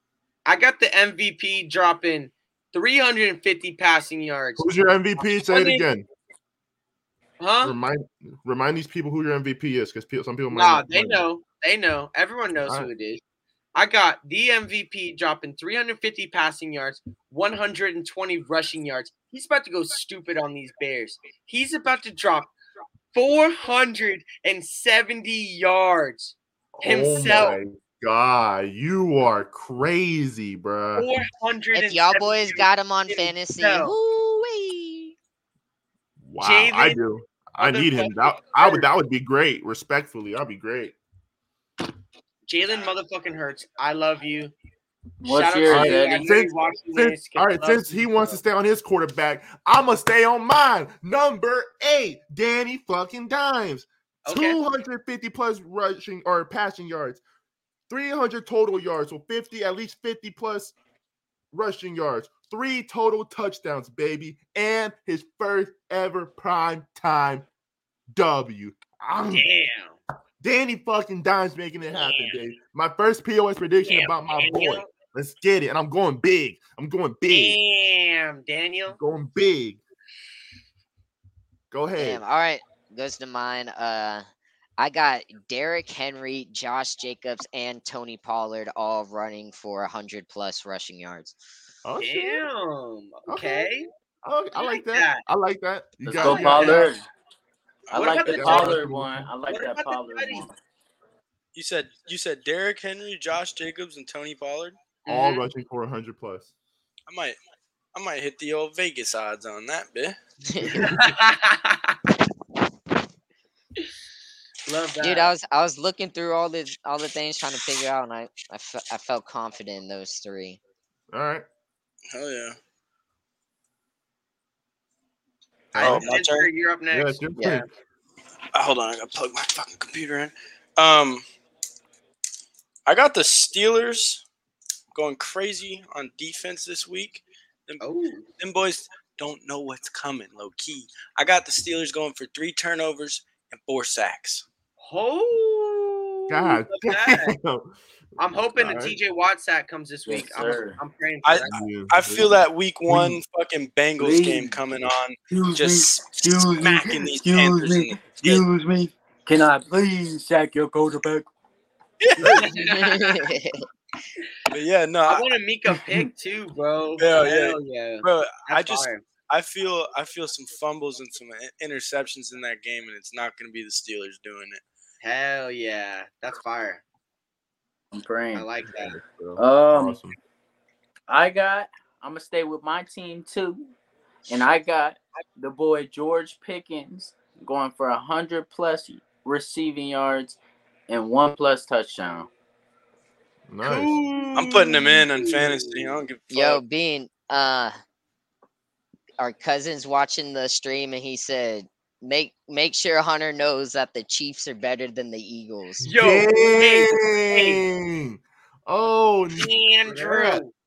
I got the MVP dropping 350 passing yards. Who's your MVP? Say it again. Huh? Remind remind these people who your MVP is because some people might. Nah, not they know. They know. Everyone knows who it is. I got the MVP dropping 350 passing yards, 120 rushing yards. He's about to go stupid on these Bears. He's about to drop 470 yards himself. Oh my god, you are crazy, bruh. 470 If y'all boys got him on didn't fantasy, sell. woo-wee. Wow, I Jalen do. I need him. That I would. That would be great. Respectfully, that'd be great. Jalen motherfucking Hurts. I love you. What's Shout out yours, to you. I Eddie? know you're Since- watching Since, this. all right, Love since you, he wants to bro. stay on his quarterback, I'ma stay on mine. Number eight, Danny fucking Dimes. Okay. 250 plus rushing or passing yards, 300 total yards, so 50 at least 50 plus rushing yards, three total touchdowns, baby, and his first ever prime time W. I'm Damn. Danny fucking Dimes making it happen, baby. My first POS prediction Damn, about my Daniel. boy. Let's get it. And I'm going big. I'm going big. Damn, Daniel. Going big. Go ahead. Damn. All right, goes to mine. Uh, I got Derrick Henry, Josh Jacobs, and Tony Pollard all running for hundred plus rushing yards. Oh, shit. Damn. Okay. Okay. I, I like like that. that. I like that. You Let's got- go you got- Pollard. I What like about the the Pollard Titans? one. I like What that about the Pollard Titans? one. You said you said Derrick Henry, Josh Jacobs, and Tony Pollard. All Mhm. rushing for 100 plus. I might I might hit the old Vegas odds on that bit. Love that. Dude, I was I was looking through all the all the things trying to figure out, and I I, fe- I felt confident in those three. All right. Hell yeah. I- Oh, my Spencer, turn. You're up Yeah, next. it's your Yeah. turn. Uh, hold on, I gotta plug my fucking computer in. Um, I got the Steelers going crazy on defense this week. Oh, Them boys don't know what's coming, low key. I got the Steelers going for three turnovers and four sacks. oh. God love that. damn. I'm hoping the Alright. TJ Watt sack comes this Yes, week. I'm, sir. I'm praying for that. I feel that week one Please. fucking Bengals Please. game coming on, Excuse just Excuse me. smacking these Excuse Panthers. me. In the shit. Excuse me. Can I please sack your quarterback? But yeah, no, I I, want to make a pick too, bro. Yeah, Hell yeah. bro, I That's just fire. I feel I feel some fumbles and some in- interceptions in that game, and it's not going to be the Steelers doing it. Hell yeah. That's fire. I'm I praying. like that. Um, Awesome. I got. I'm gonna stay with my team too, and I got the boy George Pickens going for a hundred plus receiving yards and one plus touchdown. Nice. Cool. I'm putting them in on fantasy. I don't give a Yo, fuck. Bean, uh, our cousin's watching the stream, and he said, "Make make sure Hunter knows that the Chiefs are better than the Eagles." Yo, hey, hey, Dang. Oh, Andrew,